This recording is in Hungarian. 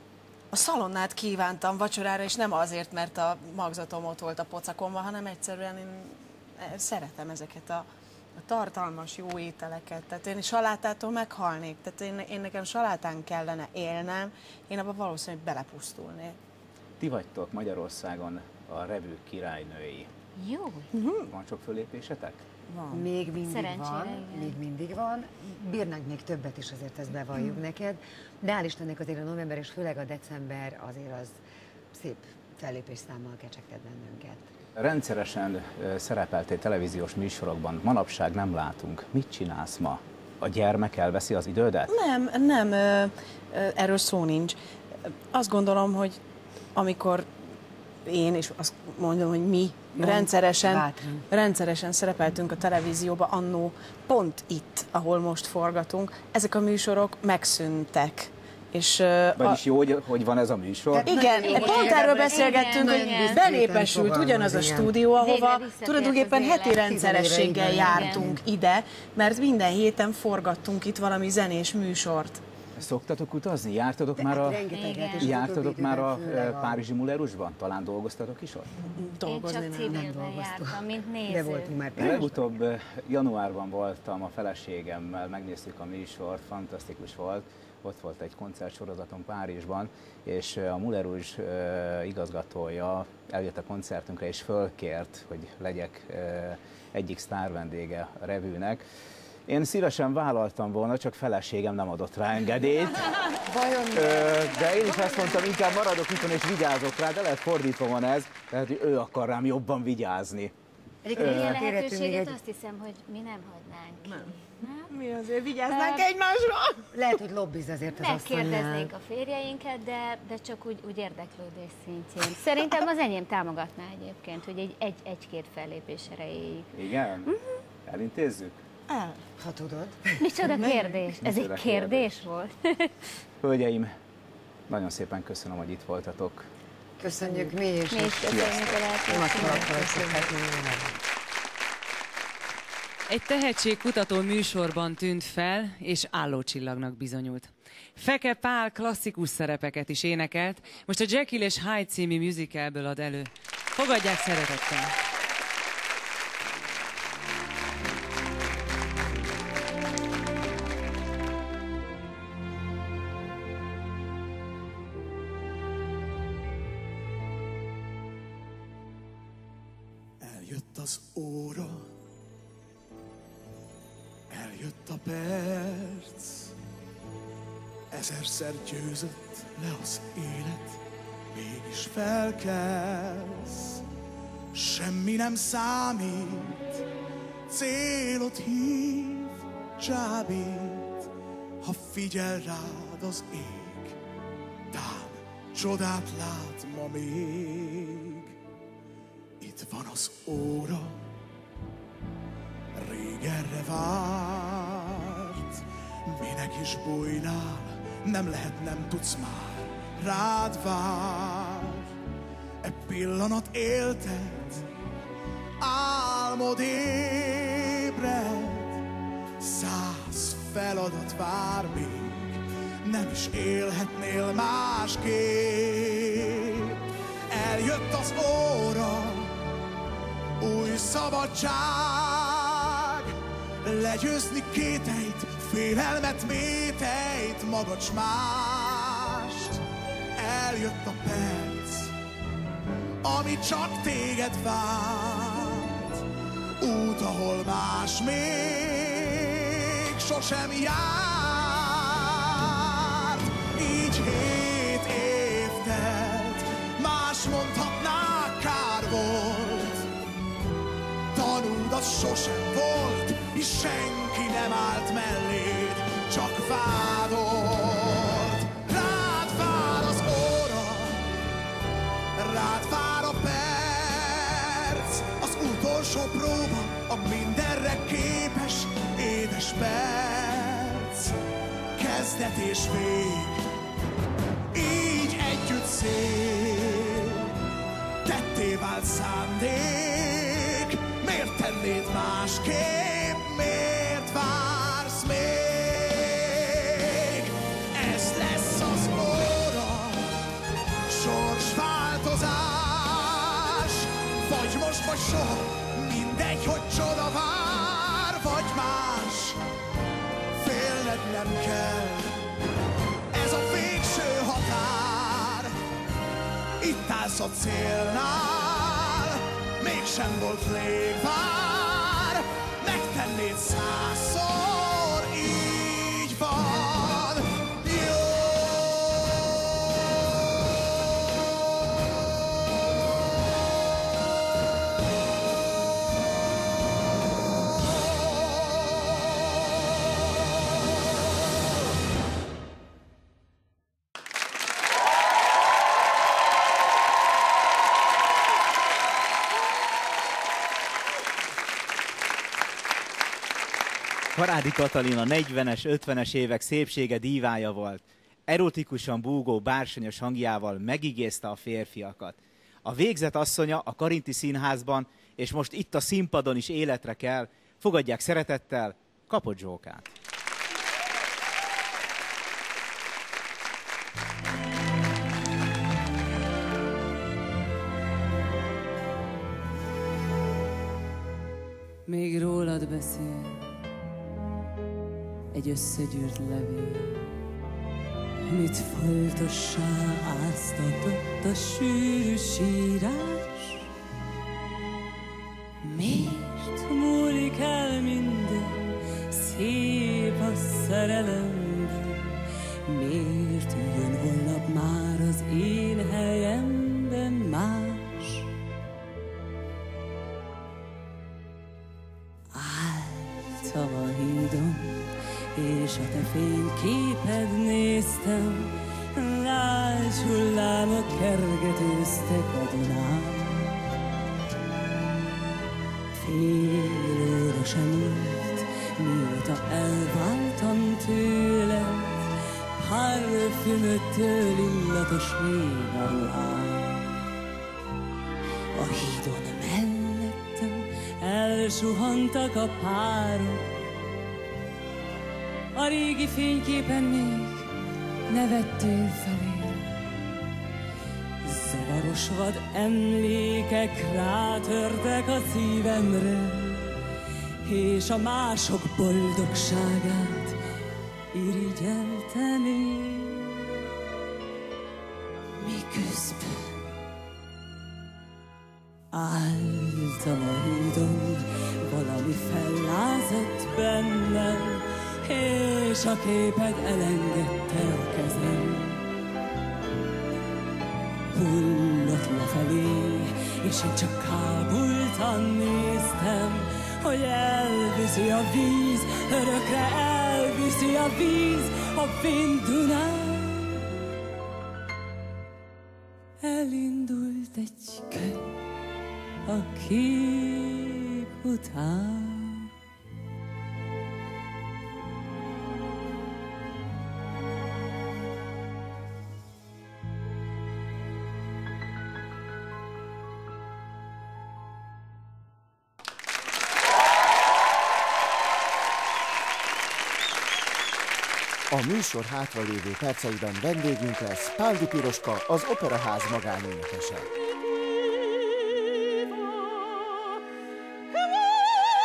a szalonnát kívántam vacsorára, és nem azért, mert a magzatom ott volt a pocakomban, hanem egyszerűen én szeretem ezeket a, a tartalmas, jó ételeket. Tehát én salátától meghalnék. Tehát én, én nekem salátán kellene élnem, én abban valószínűleg belepusztulnék. Ti vagytok Magyarországon a revő királynői. Jó. Van sok fölépésetek? Van. Még mindig Szerencsére, van, igen. még mindig van. Bírnánk még többet is, azért ezt bevalljuk neked. De hál' Istennek azért a november és főleg a december azért az szép fellépés számmal kecsegtet bennünket. Rendszeresen szerepeltél televíziós műsorokban, manapság nem látunk. Mit csinálsz ma? A gyermek elveszi az idődet? Nem, nem, erről szó nincs. Azt gondolom, hogy amikor én, és azt mondom, hogy mi rendszeresen, bátran. rendszeresen szerepeltünk a televízióba annó pont itt, ahol most forgatunk, ezek a műsorok megszűntek. És, Vagyis jó, hogy, hogy van ez a műsor? igen, Igen. pont erről beszélgettünk, Igen. hogy Fogalmaz, ugyanaz a stúdió, ahova tulajdonképpen heti rendszerességgel éve, igen. jártunk ide, mert minden héten forgattunk itt valami zenés műsort. Szoktatok utazni? Jártatok már a, Hát az jártatok már a ö, Párizsi Mullerusban? Talán dolgoztatok is ott? Én Dolgozni csak nem. civilben dolgoztunk. jártam, mint néző. De voltunk már Én legutóbb januárban voltam a feleségemmel, megnéztük a műsort, fantasztikus volt. Ott volt egy koncertsorozaton Párizsban, és a Moulin Rouge igazgatója eljött a koncertünkre, és fölkért, hogy legyek egyik sztár vendége a revűnek. Én szívesen vállaltam volna, csak feleségem nem adott rá engedélyt. Vajon Ö, De én is azt mondtam, inkább maradok itt és vigyázok rá, de lehet fordítva van ez, tehát hogy ő akar rám jobban vigyázni. Egyébként Ilyen lehetőséget azt hiszem, hogy mi nem hagynánk. Nem. Mi azért vigyáznánk egymásra? Lehet, hogy lobbiz azért az. Megkérdeznék a férjeinket, de, de csak úgy, úgy érdeklődés szintjén. Szerintem az enyém támogatná egyébként, hogy egy, egy, egy-két fellépés erejéig. Igen? Elintézzük? El. Ha tudod. Micsoda kérdés? Ez Micsoda egy kérdés volt? Hölgyeim, nagyon szépen köszönöm, hogy itt voltatok. Köszönjük mi is. Mi is köszönjük a lehetőséget. Egy tehetségkutató műsorban tűnt fel, és állócsillagnak bizonyult. Feke Pál klasszikus szerepeket is énekelt, most a Jekyll és Hyde című musicalből ad elő. Fogadják szeretettel! Eljött az óra, eljött a perc, ezerszer győzött le az élet, mégis felkelsz, semmi nem számít, célot hív, csábít, ha figyel rád az ég, tám, csodát lát ma még. Itt van az óra, rég erre várt, minek is bújnál, nem lehet, nem tudsz már, rád vár. E pillanat élted, álmod ébred, száz feladat vár még, nem is élhetnél másképp. Eljött az óra, új szabadság, legyőzni kéteit, félelmet, méteit, magacs mást. Eljött a perc, ami csak téged várt, út, ahol más még sosem járt. Így hét év telt, más mondhatná kár volt, tanuld, az sosem volt, senki nem állt melléd, csak vádolt. Rád vár az óra, rád vár a perc, az utolsó próba, a mindenre képes édes perc. Kezdet és vég, így együtt szél, tetté vált szándék, miért tennéd másképp? Vársz még? Ez lesz az óra, sorsváltozás, vagy most, vagy soha, mindegy, hogy csoda vagy más, félned nem ez a végső határ, itt állsz a célnál, mégsem volt légvár, lost. Parádi Katalina 40-es, 50-es évek szépsége dívája volt. Erotikusan búgó, bársonyos hangjával megigézte a férfiakat. A végzet asszonya a Karinti Színházban, és most itt a színpadon is életre kell. Fogadják szeretettel Kapott Zsókát. Még rólad beszél egy összegyűrt levél, mit foltossá áztatott a sűrű sírás. Miért múlik el minden szép a szerelemben? Miért jön holnap már az én helyemben fényképed néztem, Lágy hullámok kergetőztek a Dunán. Fél óra sem múlt, mióta elváltam tőled, Parfümöttől illatos még a. A hídon mellettem elsuhantak a párok, a régi fényképen még nevettél felé. Zavaros vad emlékek rátörtek a szívemre, és a mások boldogságát irigyeltem én. Miközben álltam a és a képed elengedte a kezem. Hullott lefelé, és én csak kábultan néztem, hogy elviszi a víz, örökre elviszi a víz a Vén Dunán. Elindult egy könyv a kép után. A műsor hátralévő perceiben vendégünk lesz Páldi Piroska, az Operaház magányénekese.